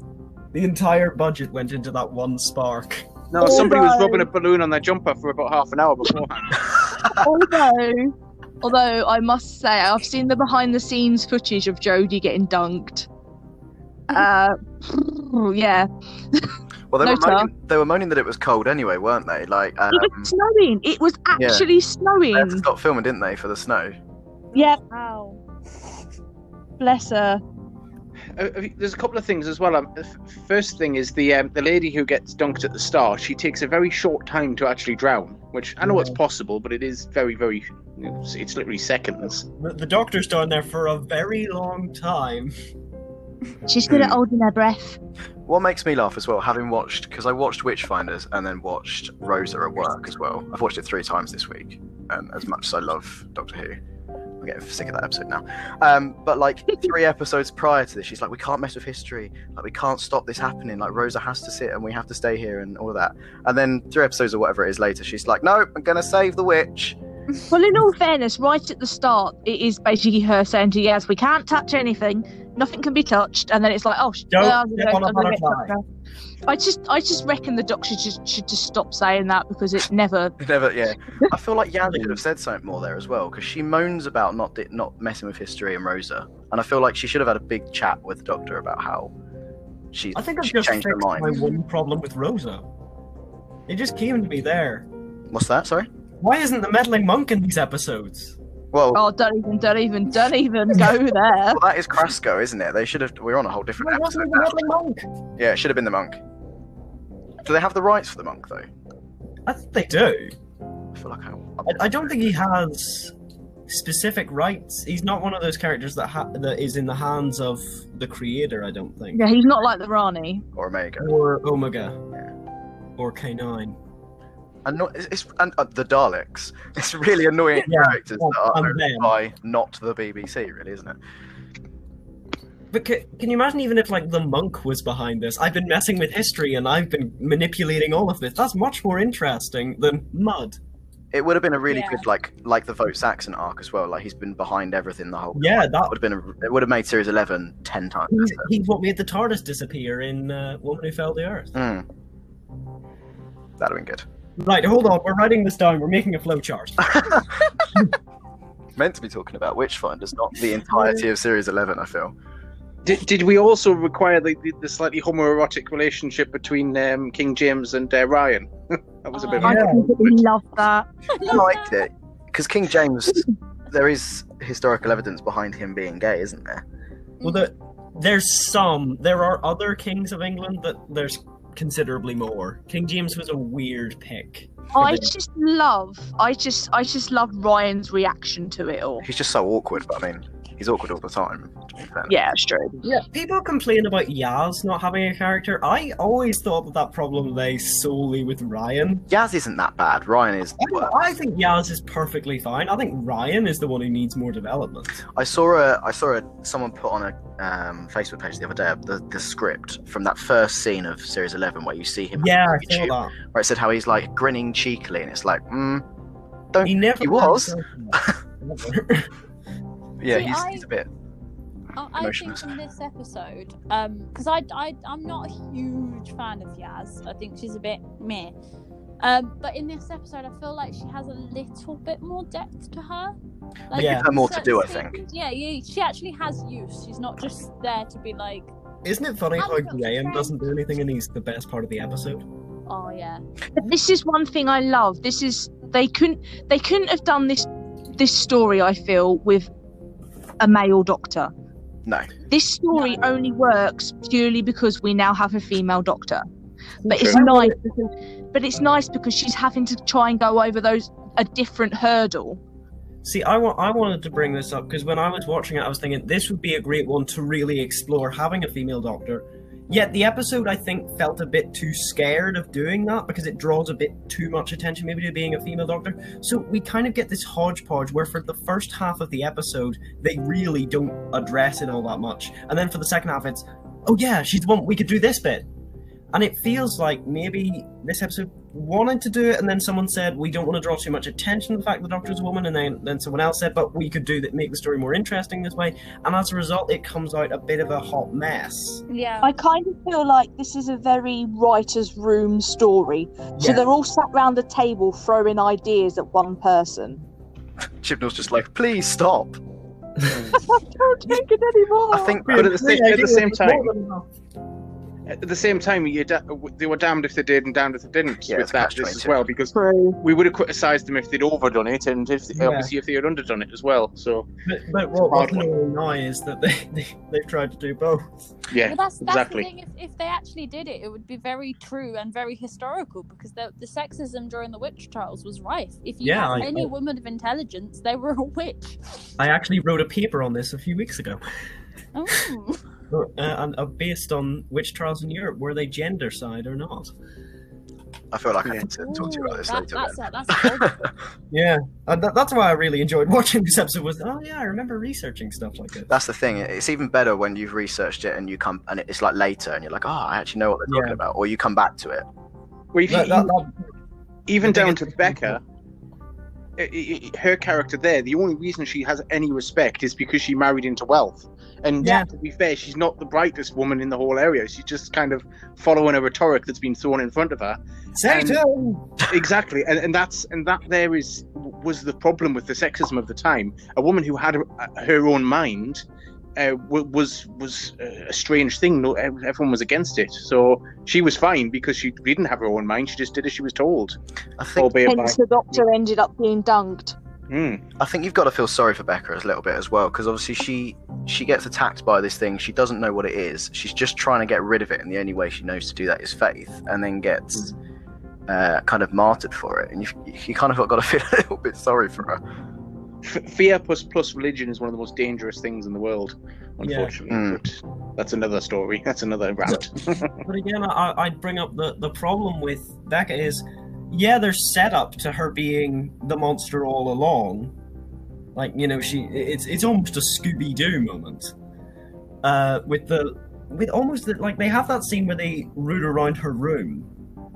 The entire budget went into that one spark. No, Oh, somebody was no. rubbing a balloon on their jumper for about half an hour beforehand. although, although I must say, I've seen the behind-the-scenes footage of Jody getting dunked. Uh, yeah, Well, they, No were moaning, they were moaning that it was cold anyway, weren't they? Like, um, it was snowing. It was yeah. actually they had to snowing. stop filming, didn't they, for the snow? Yeah, Wow. bless her. Uh, uh, There's a couple of things as well. Um, the f- first thing is the um, the lady who gets dunked at the start. She takes a very short time to actually drown, which I know it's possible, but it is very very. It's, it's literally seconds. The, the doctor's down there for a very long time. She's good at Hmm. holding her breath. What makes me laugh as well, having watched, because I watched Witchfinders and then watched Rosa at work as well. I've watched it three times this week, um, as much as I love Doctor Who. I'm getting sick of that episode now. Um, but like three episodes prior to this, she's like, we can't mess with history. Like, we can't stop this happening. Like, Rosa has to sit and we have to stay here and all of that. And then three episodes or whatever it is later, she's like, no, I'm going to save the witch. Well, in all fairness, right at the start, it is basically her saying to Yaz, "We can't touch anything. Nothing can be touched." And then it's like, "Oh, sh- Don't I'm step gonna- on a I'm gonna get butterfly. touched now." I just, I just reckon the doctor should, should just stop saying that because it never. Never, yeah. I feel like Yanda could have said something more there as well, because she moans about not di- not messing with history and Rosa, and I feel like she should have had a big chat with the Doctor about how she I think I've she just changed fixed her my mind. one problem with Rosa. It just came to me there. What's that? Sorry. Why isn't the meddling monk in these episodes? Well, Oh, don't even, don't even, don't even go there. well, that is Crasco, isn't it? They should have. We're on a whole different Why episode wasn't the now. meddling monk? Yeah, it should have been the monk. Do they have the rights for the monk though? I think they do. I feel like I. I, I don't think he has. specific rights. He's not one of those characters that ha- that is in the hands of the creator. I don't think. Yeah, he's not like the Rani. or Omega. Or Omega. Or K nine. And not, it's, it's and uh, the Daleks. It's really annoying Yeah, characters that are and owned them. by not the BBC, really, isn't it? But ca- can you imagine even if like the monk was behind this? I've been messing with history and I've been manipulating all of this. That's much more interesting than mud. It would have been a really Yeah. good like like the Vote Saxon arc as well. Like he's been behind everything the whole. Yeah, that Would have been a, it would have made series 11 10 times. he's, better. he's what made the TARDIS disappear in uh, Woman Who Fell to Earth. Mm. That'd have been good. Right, hold on. We're writing this down. We're making a flowchart. Meant to be talking about Witchfinders, not the entirety of series 11. I feel. Did, did we also require the, the, the slightly homoerotic relationship between um, King James and uh, Ryan? that was a bit. Oh. I Yeah. completely love that. I liked it because King James. There is historical evidence behind him being gay, isn't there? Well, the, there's some. There are other kings of England, but there's considerably more. King James was a weird pick. I Okay. just love, I just, I just love Ryan's reaction to it all. He's just so awkward, but I mean, he's awkward all the time. Yeah, it's true. Yeah, people complain about Yaz not having a character. I always thought that that problem lay solely with Ryan. Yaz isn't that bad. Ryan is. I, I think Yaz is perfectly fine. I think Ryan is the one who needs more development. I saw a. I saw a. Someone put on a um, Facebook page the other day the, the script from that first scene of series eleven where you see him. on Yeah, I YouTube, feel that. Where it said how he's like grinning cheekily, and it's like, mm, don't. He never He was. yeah, See, he's, I- he's a bit. Oh, I think Emotionless. from this episode, because I, I, I'm not a huge fan of Yaz. I think she's a bit meh. Um, but in this episode, I feel like she has a little bit more depth to her. Like, Yeah. Her more to certain do, I things- think. Yeah, yeah, she actually has use. She's not just there to be like, Isn't it funny how I'm not Graham surprised. doesn't do anything and he's the best part of the episode? oh yeah. But this is one thing I love. This is they couldn't, they couldn't have done this, this story. I feel with a male doctor. No. This story only works purely because we now have a female doctor. But it's True. nice. Because, but it's nice because she's having to try and go over those a different hurdle. See, I, wa- I wanted to bring this up because when I was watching it, I was thinking this would be a great one to really explore having a female doctor. Yet the episode, I think, felt a bit too scared of doing that because it draws a bit too much attention, maybe, to being a female doctor. So we kind of get this hodgepodge where, for the first half of the episode, they really don't address it all that much. And then for the second half, it's, oh, yeah, she's the one, we could do this bit. And it feels like maybe this episode wanted to do it, and then someone said we don't want to draw too much attention to the fact the Doctor's a woman, and then then someone else said, but we could do that, make the story more interesting this way, and as a result, it comes out a bit of a hot mess. Yeah. I kind of feel like this is a very writer's room story. So Yeah. they're all sat round the table throwing ideas at one person. Chibnall's just like, please stop. I can't take it anymore. I think. Oh, But at the same, at the same time, More than enough. at the same time, you da- uh, they were damned if they did and damned if they didn't Yeah, it's with that catch this as 22. well because True. we would have criticised them if they'd overdone it and if Yeah. obviously if they had underdone it as well. So But, but what Hard what's one. annoying now is that they, they they've tried to do both. yeah, Well, that's that's exactly. the thing. If, if they actually did it, it would be very true and very historical because the, the sexism during the witch trials was rife. If you Yeah, asked I- oh. any woman of intelligence, they were a witch. I actually wrote a paper on this a few weeks ago, Oh. uh, and uh, based on witch trials in Europe, were they gender side or not? I feel like I Yeah. need to talk to you about this Ooh, that- later. That's then. a, that's a whole- Yeah, and that, that's why I really enjoyed watching this episode. Was oh yeah, I remember researching stuff like this. That's the thing. It's even better when you've researched it and you come and it's like later and you're like, oh, I actually know what they're talking Yeah. about, or you come back to it. Well, if you- That- that- that- even the thing down is- to Becca, i- i- i- her character there, the only reason she has any respect is because she married into wealth. And Yeah. to be fair, she's not the brightest woman in the whole area. She's just kind of following a rhetoric that's been thrown in front of her. Satan. exactly, and, and that's and that there is was the problem with the sexism of the time. A woman who had her, her own mind uh, wa- was was uh, a strange thing. No, ev- everyone was against it, so she was fine because she didn't have her own mind. She just did as she was told, I think albeit by. Hence the doctor ended up being dunked. Hmm. I think you've got to feel sorry for Becca a little bit as well, because obviously she she gets attacked by this thing. She doesn't know what it is. She's just trying to get rid of it, and the only way she knows to do that is faith, and then gets uh, kind of martyred for it. And you've, you kind of got to feel a little bit sorry for her. f- fear plus plus religion is one of the most dangerous things in the world, Yeah. unfortunately. Hmm. But that's another story. That's another route. But again, I, I'd bring up the, the problem with Becca is, yeah, there's setup to her being the monster all along. Like you know, she it's it's almost a Scooby Doo moment. Uh, with the with almost the, like they have that scene where they root around her room,